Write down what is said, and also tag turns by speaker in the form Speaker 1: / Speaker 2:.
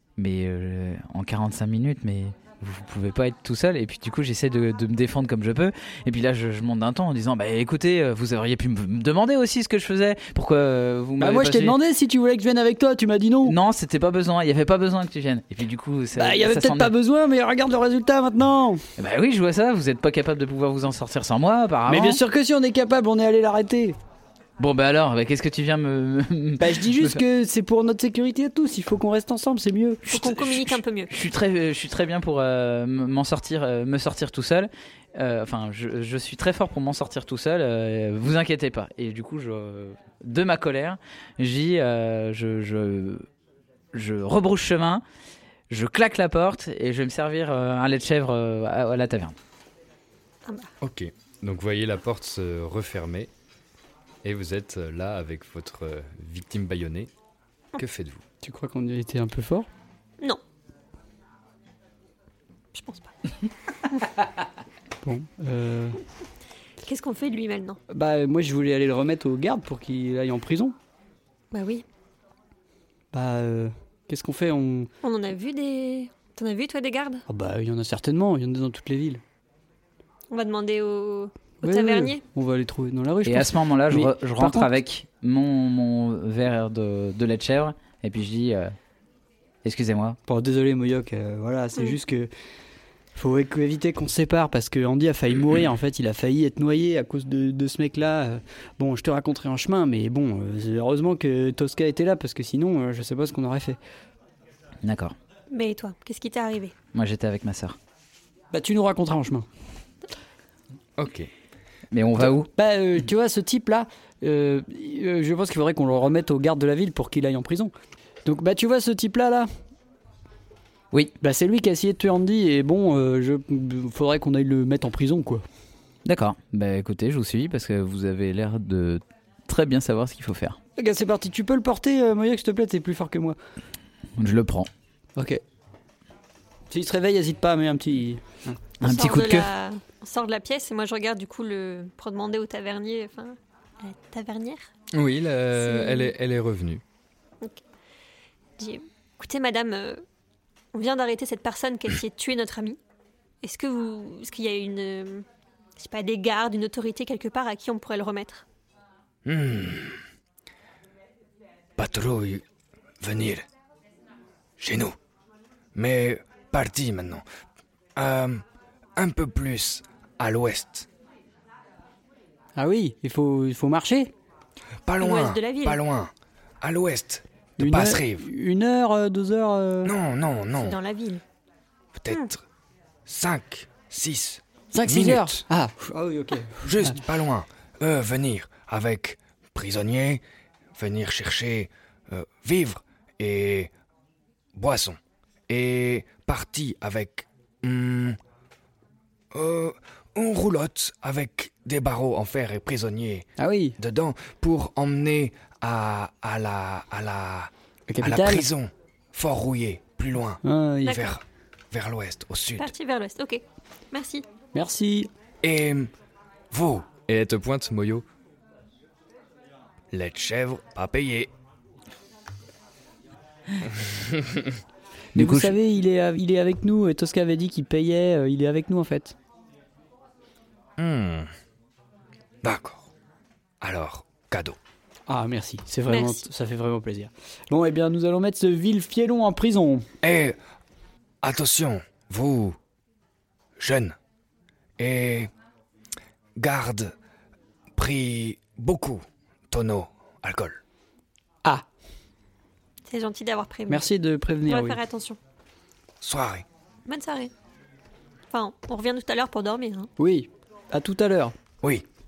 Speaker 1: mais euh, en 45 minutes mais vous pouvez pas être tout seul. Et puis du coup j'essaie de, de me défendre comme je peux. Et puis là je, je monte d'un ton en disant bah écoutez euh, vous auriez pu me- me demander aussi ce que je faisais. Pourquoi euh, vous
Speaker 2: Bah
Speaker 1: m'avez
Speaker 2: moi
Speaker 1: pas
Speaker 2: je t'ai
Speaker 1: suivi
Speaker 2: demandé si tu voulais que je vienne avec toi, tu m'as dit non.
Speaker 1: Non c'était pas besoin. Il y avait pas besoin que tu viennes. Et puis du coup ça.
Speaker 2: Bah il y avait
Speaker 1: ça
Speaker 2: peut-être
Speaker 1: semblait-
Speaker 2: pas besoin, mais regarde le résultat maintenant.
Speaker 1: Bah oui je vois ça. Vous êtes pas capable de pouvoir vous en sortir sans moi apparemment.
Speaker 2: Mais bien sûr que si on est capable, on est allé l'arrêter.
Speaker 1: Bon bah alors bah, qu'est-ce que tu viens me. me-
Speaker 2: Bah je dis juste que c'est pour notre sécurité à tous, il faut qu'on reste ensemble, c'est mieux.
Speaker 3: Faut qu'on communique un peu mieux.
Speaker 1: Je suis très, je suis très bien pour euh, m- m'en sortir, euh, me sortir tout seul. Euh, enfin, je, je suis très fort pour m'en sortir tout seul. euh, vous inquiétez pas. Et du coup, je, de ma colère, j'y, euh, je, je, je rebrousse chemin, je claque la porte et je vais me servir euh, un lait de chèvre euh, à, à la taverne.
Speaker 4: Ok. Donc vous voyez la porte se refermer et vous êtes euh, là avec votre euh, victime bâillonnée. Que faites-vous
Speaker 2: Tu crois qu'on a été un peu fort
Speaker 3: Non. Je pense pas.
Speaker 2: Bon. euh,
Speaker 3: Qu'est-ce qu'on fait de lui maintenant
Speaker 2: Bah moi je voulais aller le remettre au garde pour qu'il aille en prison.
Speaker 3: Bah oui.
Speaker 2: Bah euh, qu'est-ce qu'on fait On...
Speaker 3: On en a vu des. T'en as vu toi des gardes
Speaker 2: Ah bah il y en a certainement, il y en a dans toutes les villes.
Speaker 3: On va demander au, au
Speaker 2: Ouais,
Speaker 3: tavernier.
Speaker 2: ouais, on va les trouver dans la rue. je
Speaker 1: Et
Speaker 2: pense.
Speaker 1: à ce moment-là, je,
Speaker 2: Mais
Speaker 1: re- je
Speaker 2: par
Speaker 1: rentre
Speaker 2: contre-
Speaker 1: avec mon, mon verre de, de lait de chèvre et puis je dis, euh, excusez-moi.
Speaker 2: Bon, désolé Moyoc, euh, voilà, c'est juste que faut éc- éviter qu'on se sépare parce que Andy a failli mourir. En fait, il a failli être noyé à cause de, de ce mec-là. Euh, Bon, je te raconterai en chemin, mais bon, euh, heureusement que Tosca était là parce que sinon, euh, je sais pas ce qu'on aurait fait.
Speaker 1: D'accord.
Speaker 3: Mais et toi, qu'est-ce qui t'est arrivé
Speaker 1: Moi, j'étais avec ma sœur.
Speaker 2: Bah, tu nous raconteras en chemin.
Speaker 4: Ok.
Speaker 1: Mais on va où
Speaker 2: Bah, euh, tu vois, ce type-là, euh, euh, je pense qu'il faudrait qu'on le remette au garde de la ville pour qu'il aille en prison. Donc, bah, tu vois, ce type-là, là
Speaker 1: Oui.
Speaker 2: Bah, c'est lui qui a essayé de tuer Andy, et bon, euh, je... faudrait qu'on aille le mettre en prison, quoi.
Speaker 1: D'accord. Bah écoutez, je vous suis parce que vous avez l'air de très bien savoir ce qu'il faut faire.
Speaker 2: Regarde, c'est parti, tu peux le porter, euh, Moyoc, s'il te plaît, t'es plus fort que moi.
Speaker 1: Je le prends.
Speaker 2: Ok. S'il se réveille, hésite pas, mais un petit.
Speaker 3: On
Speaker 1: Un petit
Speaker 3: sort
Speaker 1: coup de queue.
Speaker 3: la- On sort de la pièce et moi je regarde du coup le pour demander au tavernier, enfin à la tavernière.
Speaker 4: Oui, la-
Speaker 3: C'est-
Speaker 4: elle, est, elle est revenue.
Speaker 3: Je dis, écoutez madame, euh, on vient d'arrêter cette personne qui a essayé de tuer notre ami. Est-ce que vous, est-ce qu'il y a une, euh, je sais pas, des gardes, une autorité quelque part à qui on pourrait le remettre
Speaker 5: hmm,
Speaker 6: Patrouille, venir. Chez nous. Mais parti maintenant. Euh, un peu plus à l'ouest.
Speaker 2: Ah oui, il faut, il faut marcher.
Speaker 6: Pas loin.
Speaker 3: L'ouest de la ville.
Speaker 6: Pas loin. À l'ouest. De
Speaker 2: heure,
Speaker 6: Basse-Rive.
Speaker 2: une heure, euh, deux heures. euh,
Speaker 6: Non, non, non.
Speaker 3: dans la ville
Speaker 6: Peut-être 5, 6.
Speaker 2: Cinq, six heures. Ah, pff, ah oui, ok.
Speaker 6: Juste pas loin. Euh, venir avec prisonniers, venir chercher euh, vivres et boissons. Et parti avec hum, euh, une roulotte avec des barreaux en fer et prisonniers
Speaker 2: Ah oui,
Speaker 6: dedans pour emmener à, à la, à, la,
Speaker 2: la
Speaker 6: à la
Speaker 2: capitale.
Speaker 6: prison Fort Rouillé, plus loin,
Speaker 2: Ah oui.
Speaker 3: D'accord.
Speaker 6: vers, vers l'ouest, au sud.
Speaker 3: Parti vers l'ouest. Ok, merci.
Speaker 2: Ah. Merci.
Speaker 6: Et euh, vous,
Speaker 4: Et elle te pointe, Moyo.
Speaker 6: les chèvres, pas payé.
Speaker 2: Mais
Speaker 1: Du
Speaker 2: vous
Speaker 1: coup, je-
Speaker 2: savez, il, est, à- il est avec nous. Et Tosca avait dit qu'il payait. euh, il est avec nous en fait.
Speaker 6: Hmm. D'accord. Alors, cadeau.
Speaker 2: Ah merci, c'est vraiment,
Speaker 3: Merci.
Speaker 2: ça fait vraiment plaisir. Bon, eh bien, nous allons mettre ce vil fielon en prison.
Speaker 6: Et attention, vous, jeunes, et garde, pris beaucoup, tonneau, alcool.
Speaker 2: Ah,
Speaker 3: C'est gentil d'avoir prévenu.
Speaker 2: merci de
Speaker 3: On
Speaker 2: prévenir.
Speaker 3: va
Speaker 2: oui.
Speaker 3: faire attention.
Speaker 6: Soirée.
Speaker 3: Bonne soirée. Enfin, on revient tout à l'heure pour dormir. hein.
Speaker 2: Oui, à tout à l'heure.
Speaker 6: Oui.